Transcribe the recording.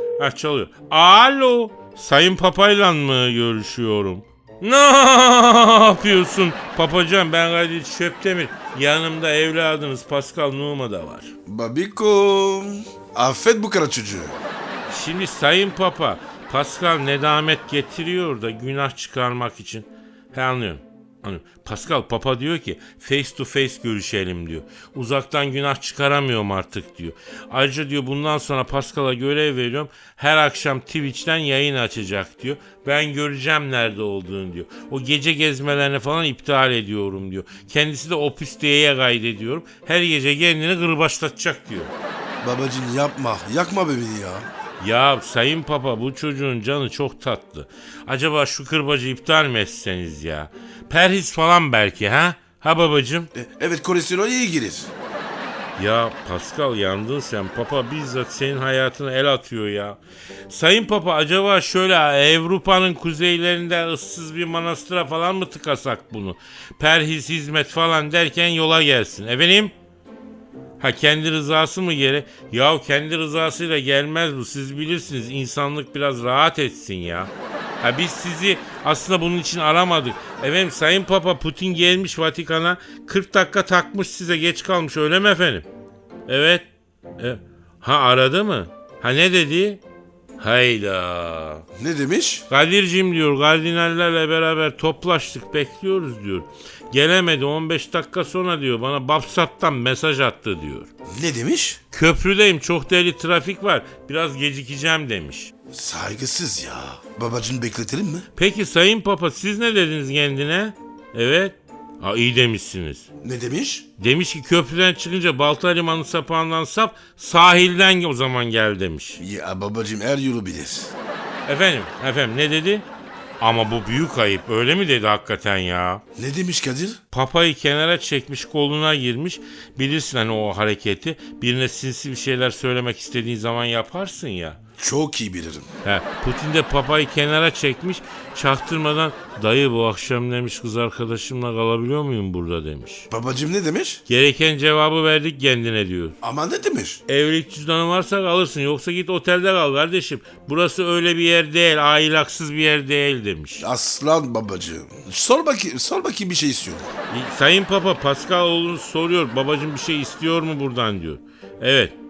Ha çalıyor. Alo. Sayın papayla mı görüşüyorum? Ne yapıyorsun? Papacığım ben Kadir Şöptemir. Yanımda evladınız Pascal Numa da var. Babikom. Affet bu kara çocuğu. Şimdi Sayın Papa Pascal nedamet getiriyor da günah çıkarmak için. He anlıyorum. Anlıyorum. Pascal Papa diyor ki face to face görüşelim diyor. Uzaktan günah çıkaramıyorum artık diyor. Ayrıca diyor bundan sonra Pascal'a görev veriyorum. Her akşam Twitch'ten yayın açacak diyor. Ben göreceğim nerede olduğunu diyor. O gece gezmelerini falan iptal ediyorum diyor. Kendisi de opus Dei'ye kaydediyorum. Her gece kendini kırbaçlatacak diyor. Babacığım yapma. Yakma bebeği ya. Ya Sayın Papa bu çocuğun canı çok tatlı. Acaba şu kırbacı iptal mi etseniz ya? Perhis falan belki ha? Ha babacım? E, evet kolesterol iyi girir. Ya Pascal yandın sen. Papa bizzat senin hayatına el atıyor ya. Sayın Papa acaba şöyle Avrupa'nın kuzeylerinde ıssız bir manastıra falan mı tıkasak bunu? Perhis hizmet falan derken yola gelsin. Efendim? Ha kendi rızası mı gere? Ya kendi rızasıyla gelmez bu. Siz bilirsiniz insanlık biraz rahat etsin ya. Ha biz sizi aslında bunun için aramadık. Efendim Sayın Papa Putin gelmiş Vatikan'a 40 dakika takmış size geç kalmış öyle mi efendim? Evet. E, ha aradı mı? Ha ne dedi? Hayda. Ne demiş? Kadir'cim diyor kardinallerle beraber toplaştık bekliyoruz diyor. Gelemedi 15 dakika sonra diyor bana Babsat'tan mesaj attı diyor. Ne demiş? Köprüdeyim çok deli trafik var biraz gecikeceğim demiş. Saygısız ya. Babacığım bekletelim mi? Peki Sayın Papa siz ne dediniz kendine? Evet. Ha iyi demişsiniz. Ne demiş? Demiş ki köprüden çıkınca Balta Limanı sapağından sap sahilden o zaman gel demiş. Ya babacığım her yolu bilir. Efendim efendim ne dedi? Ama bu büyük ayıp öyle mi dedi hakikaten ya? Ne demiş Kadir? Papayı kenara çekmiş koluna girmiş. Bilirsin hani o hareketi. Birine sinsi bir şeyler söylemek istediğin zaman yaparsın ya. Çok iyi bilirim. He, Putin de papayı kenara çekmiş. Çaktırmadan dayı bu akşam demiş kız arkadaşımla kalabiliyor muyum burada demiş. Babacığım ne demiş? Gereken cevabı verdik kendine diyor. Ama ne demiş? Evlilik cüzdanı varsa kalırsın yoksa git otelde kal kardeşim. Burası öyle bir yer değil ailaksız bir yer değil demiş. Aslan babacığım. Sor bakayım, sor bakayım bir şey istiyor. E, Sayın Papa Pascal oğlunuz soruyor babacım bir şey istiyor mu buradan diyor. Evet